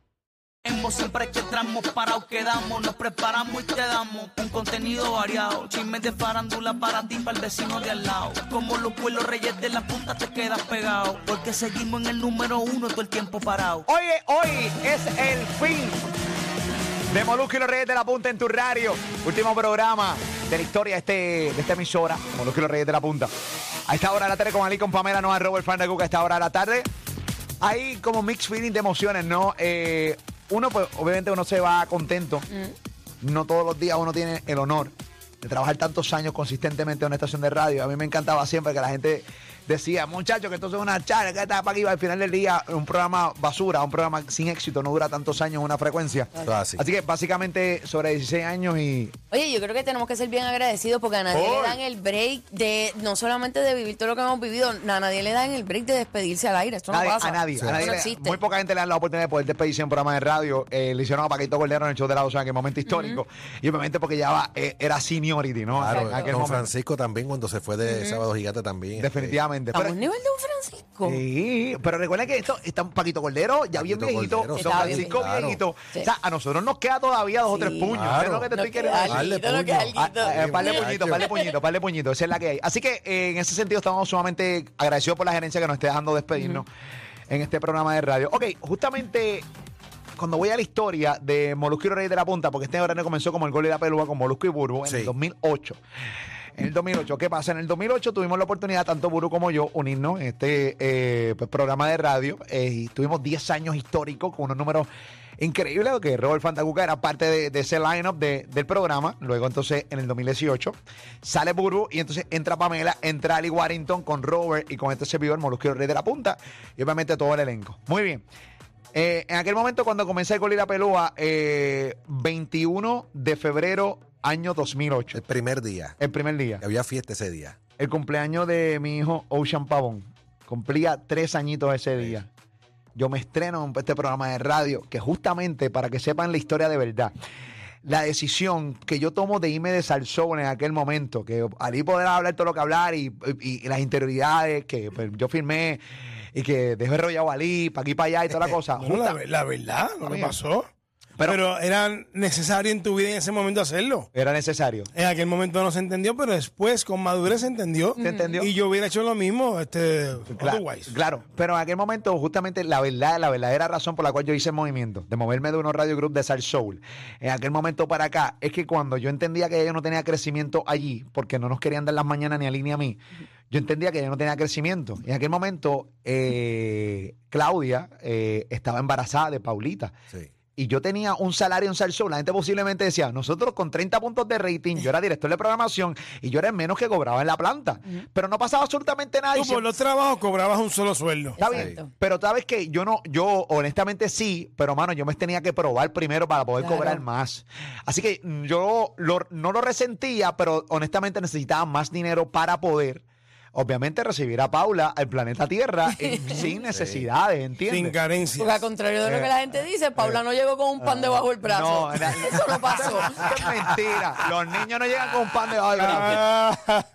Hemos siempre que entramos parados quedamos, nos preparamos y te damos un contenido variado, chismes de farándula para ti, para el vecino de al lado. Como los pueblos reyes de la punta te quedas pegado, porque seguimos en el número uno todo el tiempo parado. Oye, hoy es el fin de Molusco y los Reyes de la Punta en tu radio. Último programa de la historia de, este, de esta emisora, Molusco y los Reyes de la Punta. A esta hora de la tarde con Ali, con Pamela, no a Robert Fan de Cook a esta hora de la tarde. Hay como mixed feeling de emociones, ¿no? Eh, uno, pues, obviamente uno se va contento. No todos los días uno tiene el honor de trabajar tantos años consistentemente en una estación de radio. A mí me encantaba siempre que la gente decía, muchachos, que esto es una charla, que está para aquí. Al final del día, un programa basura, un programa sin éxito, no dura tantos años en una frecuencia. así. Así que básicamente sobre 16 años y Oye, yo creo que tenemos que ser bien agradecidos porque a nadie le dan el break de, no solamente de vivir todo lo que hemos vivido, a nadie le dan el break de despedirse al aire. Esto nadie- no pasa. a nadie, Esto a nadie no le- existe. muy poca gente le dan la oportunidad de poder despedirse en un programa de radio. Eh, le hicieron a Paquito Cordero en el show de la doceava, que es un momento histórico. Y obviamente porque ya va, eh, era seniority, ¿no? Claro, en aquel don momento. Francisco también cuando se fue de Sábado Gigante también. este, Definitivamente. Estamos Pero- al nivel de un Francisco. Sí, pero recuerden que esto está un Paquito Cordero, ya bien Paquito viejito, Cordero, Don Estaba bien Francisco viejito. viejito. Sí. O sea, a nosotros nos queda todavía dos o Sí. tres puños. Claro. Es lo que te Nos estoy queda queriendo decir. Darle Alguito, lo que puño. Ah, alguito. eh, par de Ay, puñitos, qué par de puñitos, par de puñitos. Esa es la que hay. Así que eh, en ese sentido estamos sumamente agradecidos por la gerencia que nos esté dejando despedirnos en este programa de radio. Ok, justamente cuando voy a la historia de Molusco y los Reyes de la Punta, porque este horario comenzó como el gol de la pelúa con Molusco y Burbu en Sí. el 2008. En el 2008, ¿qué pasa? En el 2008 tuvimos la oportunidad, tanto Buru como yo, unirnos en este eh, pues, programa de radio eh, y tuvimos 10 años históricos con unos números increíbles, que Robert Fantacuca era parte de, de ese line-up de- del programa. Luego, entonces, en el 2018, sale Buru y entonces entra Pamela, entra Ali Warrington con Robert y con este servidor Molusquero Rey de la Punta y obviamente todo el elenco. Muy bien. Eh, en aquel momento, cuando comencé el gol y la pelúa, eh, 21 de febrero, año 2008. este, El primer día. El primer día. Había fiesta ese día. El cumpleaños de mi hijo Ocean Pavón. Cumplía tres añitos ese día. Yo me estreno en este programa de radio, que justamente para que sepan la historia de verdad, la decisión que yo tomo de irme de Salsón en aquel momento, que Ali podrá hablar todo lo que hablar y, y- y las interioridades que pues, yo firmé y que dejé rollado a Ali, para aquí para allá y toda la cosa. Bueno, la, ve- la verdad, no me Amigo. pasó. Pero- Pero, era necesario en tu vida en ese momento hacerlo. Era necesario. En aquel momento no se entendió, pero después con madurez se entendió. ¿Se entendió? Y yo hubiera hecho lo mismo, este, Claro, otherwise. claro, pero en aquel momento justamente la verdad, la verdadera razón por la cual yo hice el movimiento de moverme de unos radio group de Sal Soul en aquel momento para acá es que cuando yo entendía que yo no tenía crecimiento allí porque no nos querían dar las mañanas ni a línea a mí, yo entendía que yo no tenía crecimiento. En aquel momento eh, Claudia eh, estaba embarazada de Paulita Sí. y yo tenía un salario en Salsón, la gente posiblemente decía, nosotros con 30 puntos de rating, yo era director de programación y yo era el menos que cobraba en la planta. Pero no pasaba absolutamente nada. y Tú por los trabajos cobrabas un solo sueldo. Está bien, Exacto. pero sabes que yo no, yo honestamente sí, pero mano, yo me tenía que probar primero para poder Claro. cobrar más. Así que mm, yo lo- no lo resentía, pero honestamente necesitaba más dinero para poder, obviamente, recibir a Paula al planeta Tierra eh, sin necesidades, Sin ¿entiendes? carencia. Porque al contrario de lo que la gente dice, Paula no llegó con un pan debajo del brazo. Eh, No, era- Eso no pasó. Eso es mentira. Los niños no llegan con pan debajo del brazo. Ah,